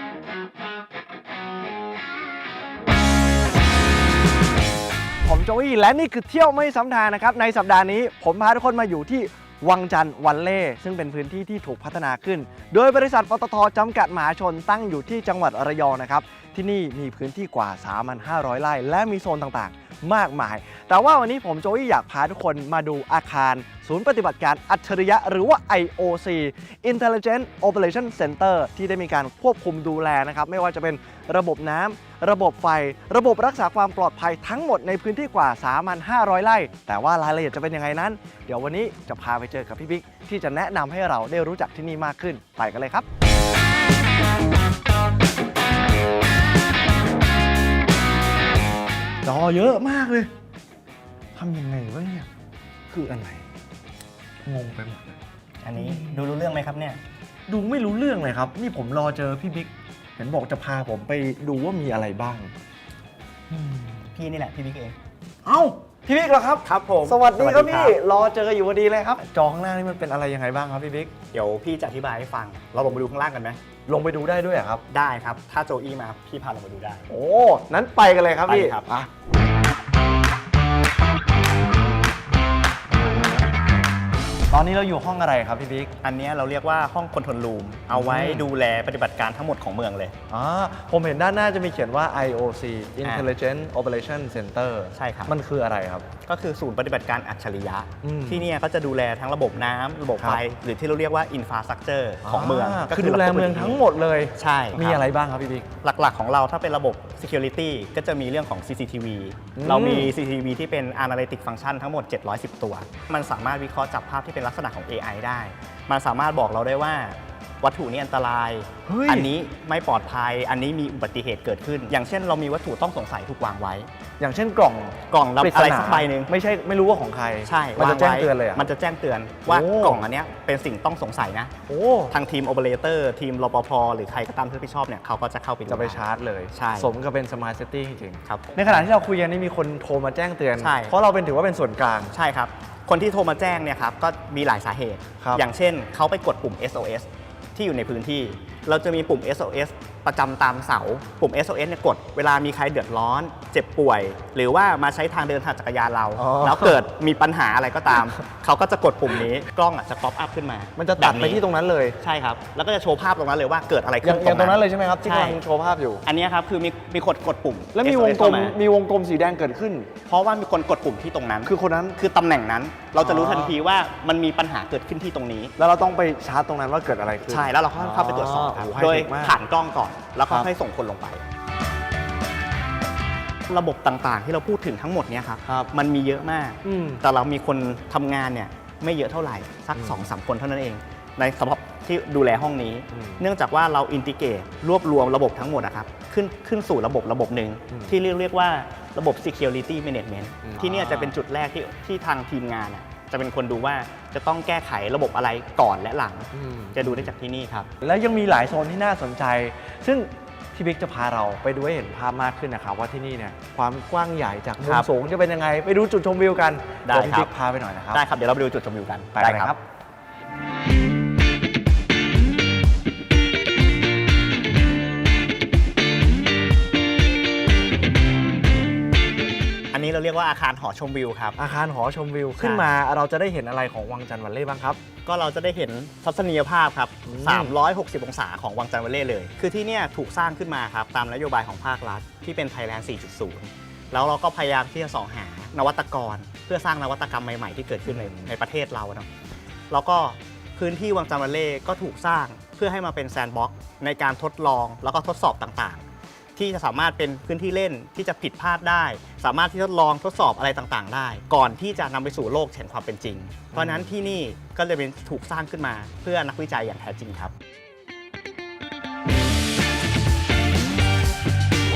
ผมโจวี่และนี่คือเที่ยวไม่ซ้ำทางนะครับ ในสัปดาห์นี้ผมพาทุกคนมาอยู่ที่วังจันทร์วันเล่ ซึ่งเป็นพื้นที่ที่ถูกพัฒนาขึ้น โดยบริษัทปตทจำกัดมหาชนตั้งอยู่ที่จังหวัดระยองนะครับ ที่นี่มีพื้นที่กว่า 3,500 ไร่และมีโซนต่างๆ มากมาย แต่ว่าวันนี้ผมโจวี่อยากพาทุกคนมาดูอาคาร ศูนย์ปฏิบัติการอัจฉริยะหรือว่า IOC Intelligent Operation Center ที่ได้มีการควบคุมดูแลนะครับ ไม่ว่าจะเป็นระบบน้ำ ระบบไฟ ระบบรักษาความปลอดภัยทั้งหมดในพื้นที่กว่า 3,500 ไร่ แต่ว่ารายละเอียดจะเป็นยังไงนั้น เดี๋ยววันนี้จะพาไปเจอกับพี่บิ๊กที่จะแนะนำให้เราได้รู้จักที่นี่มากขึ้นไปกันเลยครับ เยอะมากเลยทำยังไงวะเนี่ย คืออะไร งงไปหมดเลยอันนี้ดูรู้เรื่องไหมครับเนี่ย ดูไม่รู้เรื่องเลยครับ นี่ผมรอเจอพี่บิ๊ก เห็นบอกจะพาผมไปดูว่ามีอะไรบ้าง พี่นี่แหละพี่บิ๊กเอง เอ้า พี่บิ๊กเหรอครับครับผมสวัสดีครับสวัสดีพี่ครับรอเจออยู่พอดีเลยครับ จอข้างหน้านี่มันเป็นอะไรยังไงบ้างครับพี่บิ๊กเดี๋ยวพี่จะอธิบายให้ฟัง เราลงไปดูข้างล่างกันไหมลงไปดูได้ด้วยเหรอครับ ได้ครับ ถ้าโจอี้มาพี่พาลงไปดูได้ โอ้นั้นไปกันเลยครับพี่ไปครับ อะตอนนี้เราอยู่ห้องอะไรครับพี่บิ๊กอันเนี้ยเราเรียกว่าห้องคอนโทรลรูมเอาไว้อืมดูแลปฏิบัติการทั้งหมดของเมืองเลยอ่าผมเห็นด้านหน้าจะมีเขียนว่า IOC Intelligent Operation Center ใช่ครับ มันคืออะไรครับ ก็คือศูนย์ปฏิบัติการอัจฉริยะ อืมที่เนี่ยก็จะดูแลทั้งระบบน้ำระบบไฟ หรือที่เราเรียกว่าอินฟ a าสตรักเจอร์ของเมืองาก็คือดูแลเมืองทั้งหมดเลย ใช่มีคบอะไรบ้างครับพี่บิ๊ก หลัก ๆ ของเราถ้าเป็นระบบ Security ก็จะมีเรื่องของ CCTV อืม เรามี CCTV ที่เป็น Analytic Function ทั้งหมด 710 ตัว มันสามารถวิเคราะห์จับภาพที่เป็นลักษณะของ AI ได้ มันสามารถบอกเราได้ว่า วัตถุนี้อันตราย เฮ้ย อันนี้ไม่ปลอดภัย อันนี้มีอุบัติเหตุเกิดขึ้น อย่างเช่น เรามีวัตถุต้องสงสัยถูกวางไว้ อย่างเช่นกล่องกล่องรับปริศอะไรนาสักใบหนึ่งไม่ใช่ไม่รู้ว่าของใครใช่มันจะวาแจ้งไว้เตือนเลยเหรอมันจะแจ้งเตือนว่าโอ้กล่องอันเนี้ยเป็นสิ่งต้องสงสัยนะโอ้ทางทีมโอเปอเรเตอร์ทีมรปภหรือใครก็ตามที่รับผิดชอบเนี่ยเขาก็จะเข้าไปดูจะไปชาร์จเลยใช่สมกับเป็นสมาร์ทซิตี้จริงครับๆในขณะที่เราคุยกันนี่มีคนโทรมาแจ้งเตือนใช่เพราะเราเป็นถือว่าเป็นส่วนกลางใช่ครับคนที่โทรมาแจ้งเนี่ยครับก็มีหลายสาเหตุครับอย่างเช่นเขาไปกดปุ่ม SOS ที่อยู่ในพื้นที่เราจะมีปุ่ม SOS ประจำตามเสา ปุ่ม SOS เนี่ยกดเวลามีใครเดือดร้อน เจ็บป่วย หรือว่ามาใช้ทางเดินทางจักรยานเรา อ๋อ แล้วเกิดมีปัญหาอะไรก็ตาม เขาก็จะกดปุ่มนี้กล้องอะจะป๊อปอัพขึ้นมา มันจะตัดแบบไปที่ตรงนั้นเลย ใช่ครับ แล้วก็จะโชว์ภาพตรงนั้นเลยว่าเกิดอะไรอขึ้ย่างนอย่างตรงนั้นเลยใช่ไหมครับที่ใช่กำลังโชว์ภาพอยู่ อันเนี้ยครับคือมีมีคนกดปุ่ม แล้วมีวง SOS กลมเข้าามีวงกลมสีแดงเกิดขึ้น เพราะว่ามีคนกดปุ่มที่ตรงนั้น คือคนนั้น คือตำแหน่งนั้น เราจะรู้อ๋อทันทีว่ามันมีปัญหาเกิดขึ้นที่ตรงนี้ แล้วเราต้องไปชาร์จตรงนั้นว่าเกิดอะไรขึ้น ใช่แล้วเราก็เข้าไปตรวจสอบครับโอ้โหโดย high-tech มากผ่านกล้องก่อน แล้วก็ครับให้ส่งคนลงไป ระบบต่างๆ ที่เราพูดถึงทั้งหมดเนี้ยครับครับมันมีเยอะมากอืมแต่เรามีคนทำงานเนี่ยไม่เยอะเท่าไหร่ สักอืม2อสคนเท่านั้นเอง ในสำหรับที่ดูแลห้องนี้อืมเนื่องจากว่าเราอินทิเกรตรวบรวมระบบทั้งหมดนะครับขึ้นขึ้นสู่ระบบระบบหนึ่งอืมที่เรียกเรียกว่าระบบ security management อืมที่เนี่ยจะเป็นจุดแรกที่ที่ทางทีมงานน่ะ จะเป็นคนดูว่าจะต้องแก้ไขระบบอะไรก่อนและหลัง อืมจะดูได้จากที่นี่ครับ แล้วยังมีหลายโซนที่น่าสนใจ ซึ่งพี่บิ๊กจะพาเราไปดูให้เห็นภาพมากขึ้นนะครับว่าที่นี่เนี่ยความกว้างใหญ่จากมุคมรับสูงจะเป็นยังไง ไปดูจุดชมวิวกันได้เยวพี่ครับ บิ๊กพาไปหน่อยนะครับ ได้ครับ เดี๋ยวเราไปดูจุดชมวิวกัน ไปกันเลยครับ นนี้เราเรียกว่าอาคารหอชมวิวครับ อาคารหอชมวิวขึ้นมาเราจะได้เห็นอะไรของวังจันทร์วันเล่บ้างครับ ก็เราจะได้เห็นทัศนียภาพครับอืม360 องศาของวังจันทร์วัลเล่เลย คือที่เนี่ยถูกสร้างขึ้นมาครับ ตามนโยบายของภาครัฐที่เป็น Thailand 4.0 แล้วเราก็พยายามที่จะส่องหานวัตกร เพื่อสร้างนวัตกรรมใหม่ๆ ที่เกิดขึ้นในในประเทศเราเนาะแล้วก็พื้นที่วังจันทร์วัลเล่ก็ถูกสร้างเพื่อให้มาเป็นแซนด์บ็อกซ์ในการทดลองแล้วก็ทดสอบต่างๆ ที่จะสามารถเป็นพื้นที่เล่นที่จะผิดพลาดได้ สามารถที่ทดลองทดสอบอะไรต่างๆ ได้ ก่อนที่จะนำไปสู่โลกแห่งความเป็นจริง เพราะฉะนั้นที่นี่ก็เลยเป็นถูกสร้างขึ้นมาเพื่อนักวิจัยอย่างแท้จริงครับ